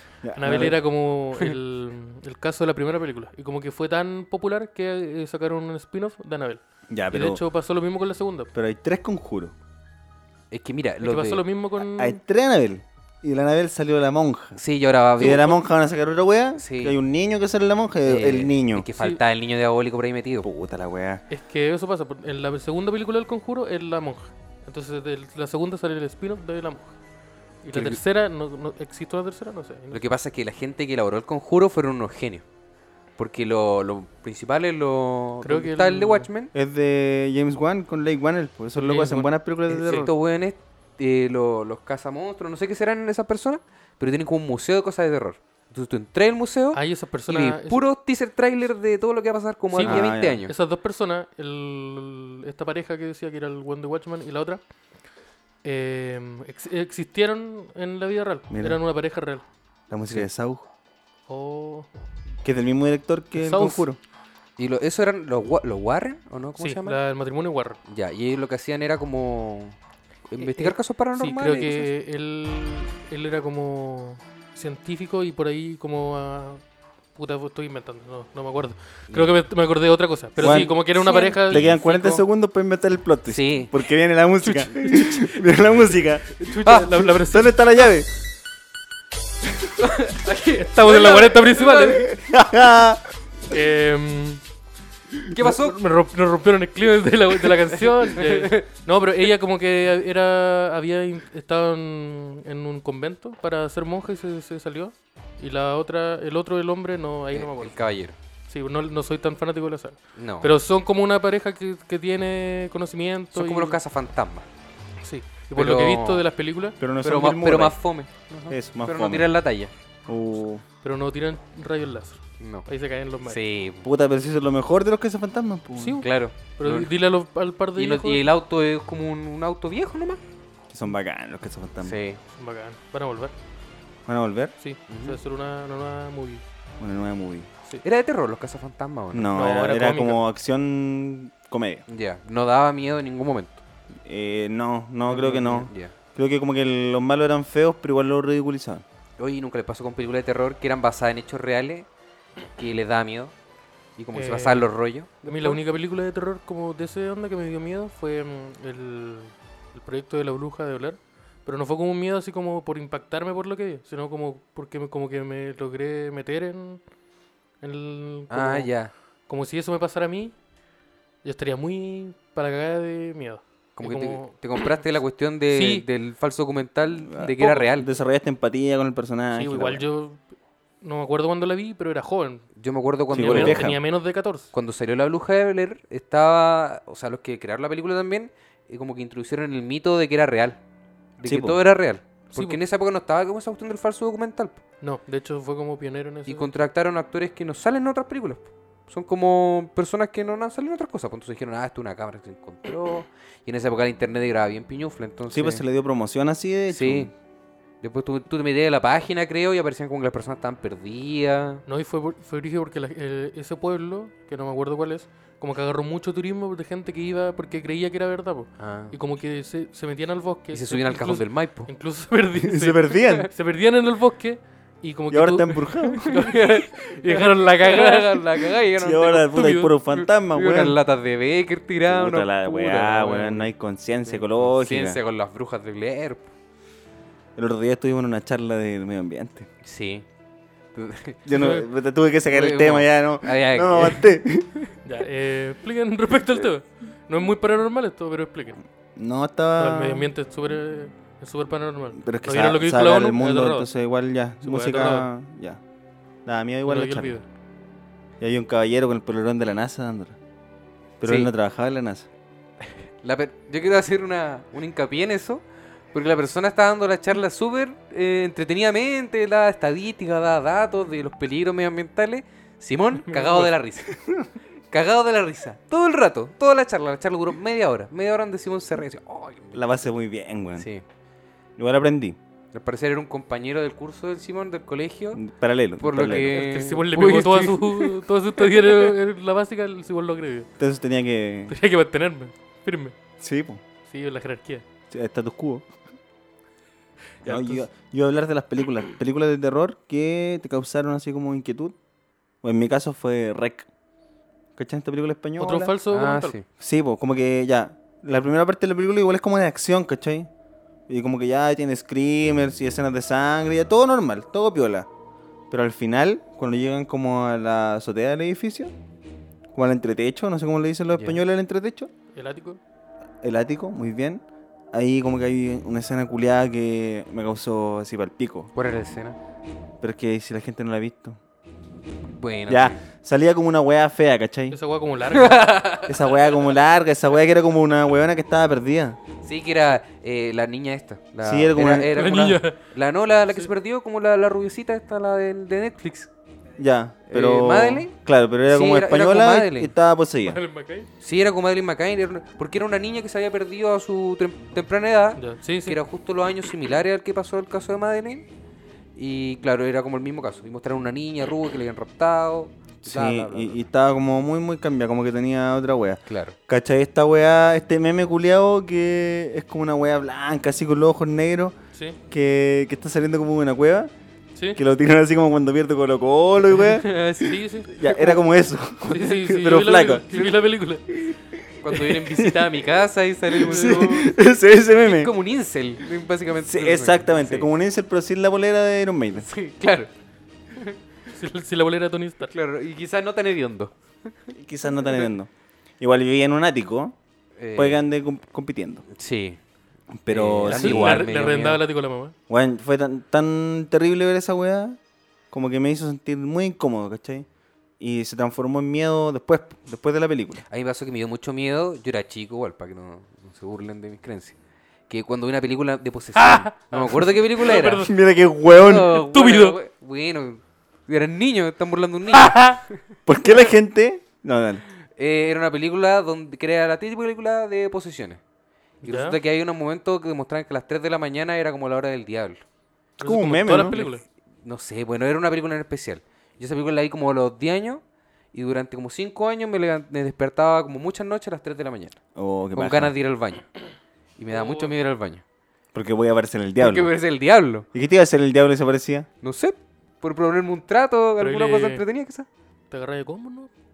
Ya, Anabel era como el, el caso de la primera película. Y como que fue tan popular que eh, sacaron un spin-off de Anabel. Ya, Y Ah, pero, de hecho pasó lo mismo con la segunda. pero hay tres conjuros. Es que mira, Es lo que pasó de- lo mismo con... Hay tres Anabel. Y de la Anabel salió la monja. Sí, y ahora va a Y de la monja van a sacar otra wea. Sí. que Hay un niño que sale la monja. eh, el niño. es que falta el niño diabólico por ahí metido. Puta la wea. Es que eso pasa. por- En la segunda película del conjuro es la monja. Entonces, de la segunda sale el spin-off de la monja. Y Que la el- tercera, no, no- ¿existe una tercera? No sé. Lo que pasa es que la gente que elaboró el conjuro fueron unos genios. Porque lo, lo principal es lo. Creo donde que está el... el- de Watchmen. Es de James Wan con Lake Wannell. Por eso locos James hacen Wan. buenas películas eh, de terror. Estos weones, eh, lo- los cazamonstruos, no sé qué serán esas personas, pero tienen como un museo de cosas de terror. Entonces tú entré al museo Hay esas y personas. vi puro teaser trailer de todo lo que va a pasar como Ah, Sí, aquí a 20 ah, ya. esas, años. esas dos personas, el- esta pareja que decía que era el One de Watchman y la otra, eh, ex- existieron en la vida real. Mira. Eran una pareja real. La música de Saw. Oh, Que es del mismo director que El Saw. Conjuro. ¿Y lo- eso eran los, Wa- los Warren o no? ¿Cómo sí, se llama? la- el matrimonio Warren. Ya, y ellos lo que hacían era como. Investigar eh, casos Sí, paranormales. creo y cosas que él, él era como científico y por ahí como... ah, puta, estoy inventando, no, no me acuerdo. Creo que me, me acordé de otra cosa. Pero Juan, sí, como que era una pareja... Te quedan 40 científico. segundos para inventar el plot twist. Sí. Porque viene la música. viene la música. Ah, Chucha, la- la presión. ¿Dónde está la llave? Estamos en la 40 principal. ¿eh? Em, ¿Qué pasó? me romp- nos rompieron el clima de la, de la canción. Eh, No, pero ella como que era había in- estado en, en un convento para ser monja y se, se salió. Y la otra, el otro, el hombre, no, ahí no me Eh, acuerdo. el caballero. Sí, no, no soy tan fanático de la saga. No. Pero son como una pareja que, que tiene conocimiento. son y- como los cazafantasmas. Sí. Y por Pero- lo que he visto de las películas, Pero no pero, son más, Bill pero Murray. más fome. Es más pero no fome. tiran la talla. Uh, pero no tiran rayos láser. No. Ahí se caen los mares. Sí, po. Puta, pero si eso es lo mejor de los cazafantasmas, pues. Sí, claro. Pero No, di- dile a los- al par de y, no- viejos- y el auto es como un, un auto viejo nomás. Que son bacanos los cazafantasmas. Sí. Bacán. Van a volver. ¿Van a volver? Sí. Ujú. Se va a hacer una, una nueva movie. Una nueva movie. Sí. ¿Era de terror los cazafantasmas o no? No, No, era, era era cómica. como acción comedia. Ya, no daba miedo en ningún momento. Eh, no, no, creo que no. Ya. Creo que como que los malos eran feos, pero igual lo ridiculizaban. Oye, nunca les pasó con películas de terror que eran basadas en hechos reales que les daba miedo. Y como que se Eh, basaban los rollos. A mí la única película de terror como de esa onda que me dio miedo fue mm, el, el proyecto de la bruja de Oler. Pero no fue como un miedo así como por impactarme por lo que vi, sino como porque me- como que me logré meter en, en el... Como, Ah, ya. como si eso me pasara a mí, yo estaría muy para la cagada de miedo. Como Y que te- como- Te, compraste la cuestión de- Sí. del falso documental de que Ah, era poco. real. Desarrollaste empatía con el Ah, personaje. sí, la igual wea. yo no me acuerdo cuando la vi, pero era joven. Yo me acuerdo cuando, Sí, igual tenía, es menos, vieja. tenía menos de 14. cuando salió La Bruja de Blair, estaba, o sea, los que crearon la película también, eh, como que introducieron el mito de que era real. De Sí, que po. todo era real. Sí, Porque po. en esa época no estaba como esa cuestión del falso documental. po. No, de hecho fue como pionero en eso. Y contrataron actores que no salen en otras películas. po. Son como personas que no han salido en otras cosas. pues, Entonces dijeron, ah, esto es una cámara que se encontró. Y en esa época el internet era bien piñufla. Entonces, Sí, pues se le dio promoción así de hecho. Sí. Después tú, tú te metías a la página, creo, y aparecían como que las personas estaban perdidas. No, y fue, por- fue brígido porque la- eh, ese pueblo, que no me acuerdo cuál es, como que agarró mucho turismo de gente que iba porque creía que era verdad, po. Ah. Y como que se, se metían al bosque. Y se subían al cajón incluso- del Maipo. Incluso se perdían. se perdían. se perdían en el bosque y como y que ahora tú- están embrujados. y dejaron la cagada. la cagada y llegaron Y ahora, puta, hay estúpido. puro fantasma, unas weón. latas de Becker tiradas. Puta unas la puras, weá, weón. weón. No hay Ciencia conciencia ecológica. con las brujas de Blair. po. El otro día estuvimos en una charla de medio ambiente. Sí. Yo no, te tuve que sacar el Oye, tema como- ya, ¿no? Ay, Eh, ay, No, aguanté. Ya, eh, expliquen respecto al Este, tema. No es muy paranormal esto, pero expliquen. No, No, estaba... el medio ambiente es súper eh, es súper paranormal. Ah. Pero es que ¿No se vieron lo que hizo la habla ONU? del mundo, Aterrador. entonces igual ya. Sí, pues, música, aterrador. ya. Nada, mí No igual la vi el charla. video. Y hay un caballero con el polerón de la NASA dándole. Pero Sí. él no trabajaba en la NASA. La per- Yo quiero hacer una, un hincapié en eso, porque la persona está dando la charla súper eh, entretenidamente, da estadísticas, da datos de los peligros medioambientales. Simón, cagado de la risa. Cagado de la risa. Todo el rato, toda la charla. La charla duró media hora. Media hora donde Simón se reía. así, "Ay, la-". La pasé muy bien, weón. Sí. Igual aprendí. Al parecer era un compañero del curso del Simón del colegio. Ah, Paralelo. Por lo paralelo. que. El Simón le Eh, Uy, pegó toda sí. su, toda su teoría en- en la básica, el Simón lo creyó. Mm. Entonces tenía que. Tenía que mantenerme, firme. Sí, po. Sí, en la jerarquía. Sí, Status quo. Ya, No, yo, entonces- yo iba a hablar de las películas. Películas de terror que te causaron así como inquietud. O en mi caso fue Rec. ¿Cachan esta película española? Otro falso Ah, documental. sí. Sí, pues como que ya. La primera parte de la película igual es como de acción, ¿cachai? Y como que ya tiene screamers y escenas de sangre, ya todo normal, todo piola. Pero al final, cuando llegan como a la azotea del edificio, como al entretecho, no sé cómo le dicen los Ya. españoles al entretecho, El ático. el ático, muy bien. Ahí como que hay una escena culiada que me causó así para el pico. ¿Cuál era la escena? Pero es que si la gente no la ha visto. Bueno. Ya, salía como una weá fea, ¿cachai? Esa hueá como larga. Esa weá como larga, esa weá que era como una weona que estaba perdida. Sí, que era eh, la niña esta. La, Sí, era como una- la como niña. La no, la, la que se perdió, como la, la rubiecita esta, la del- de, Netflix. Ya, pero. ¿Madeleine? Claro, pero era Sí, como era- era como española y- y Madeleine. estaba poseída. El Mackay. Sí, era como Madeleine McCain, era una- porque era una niña que se había perdido a su tem- temprana edad, Ya, Sí, que sí. era justo los años similares al que pasó el caso de Madeleine. Y claro, era como el mismo caso. Y mostraron una niña rubia que le habían raptado. y Sí, bla, bla, bla, y, bla. y estaba como muy, muy cambiada, como que tenía otra wea. Claro. ¿Cachai? Esta wea, este meme culiado que es como una wea blanca, así con los ojos negros, Sí, que, que está saliendo como de una cueva, sí. que lo tiran así como cuando pierde Colo Colo y wea. Sí, sí. Ya, era como eso. Sí, sí, sí, pero yo vi la flaco. película, sí, vi la película. Cuando vienen visitar a mi casa y salen Sí, ese, ese meme. como un incel, básicamente. Sí, exactamente, Sí, como un incel, pero sin la polera de Iron Maiden. sí, claro. Si, la- si la bolera Tony Stark. Claro, y quizás no tan hediondo. Quizás no tan entiendo. Igual vivía en un ático, Eh, puede que ande comp- compitiendo. Sí. Pero Eh, La- sí, sí, la- igual. me Le dio arrendaba miedo. el ático a la mamá. Bueno, fue tan, tan terrible ver esa weá, como que me hizo sentir muy incómodo, ¿cachai? Y se transformó en miedo después, después de la película. A mí me pasó que me dio mucho miedo. Yo era chico, igual, para que no, no se burlen de mis creencias. Que cuando vi una película de posesión. No me acuerdo qué película era. Ah. Perdón. Mira qué weón. Oh, Estúpido. Bueno, bueno, Eran niños, están burlando a un niño. ¿Por qué la gente.? No, dale. Eh, era una película donde que era la típica película de posesiones. Y Ya. resulta que hay unos momentos que demostraban que las 3 de la mañana era como la hora del diablo. Eso como un en meme, Todas ¿no? las películas. No sé, bueno, era una película en especial. Yo esa película la vi como a los 10 años y durante como 5 años me, levan- me despertaba como muchas noches a las 3 de la mañana. Oh, qué con paja. ganas de ir al baño. Y me da mucho miedo ir al baño. Porque voy a aparecer el Porque diablo. parece el diablo. ¿Y qué te iba a hacer el diablo y se aparecía? No sé, por proponerme un trato, Pero alguna le- cosa entretenida quizás. ¿Te agarras de combo, no?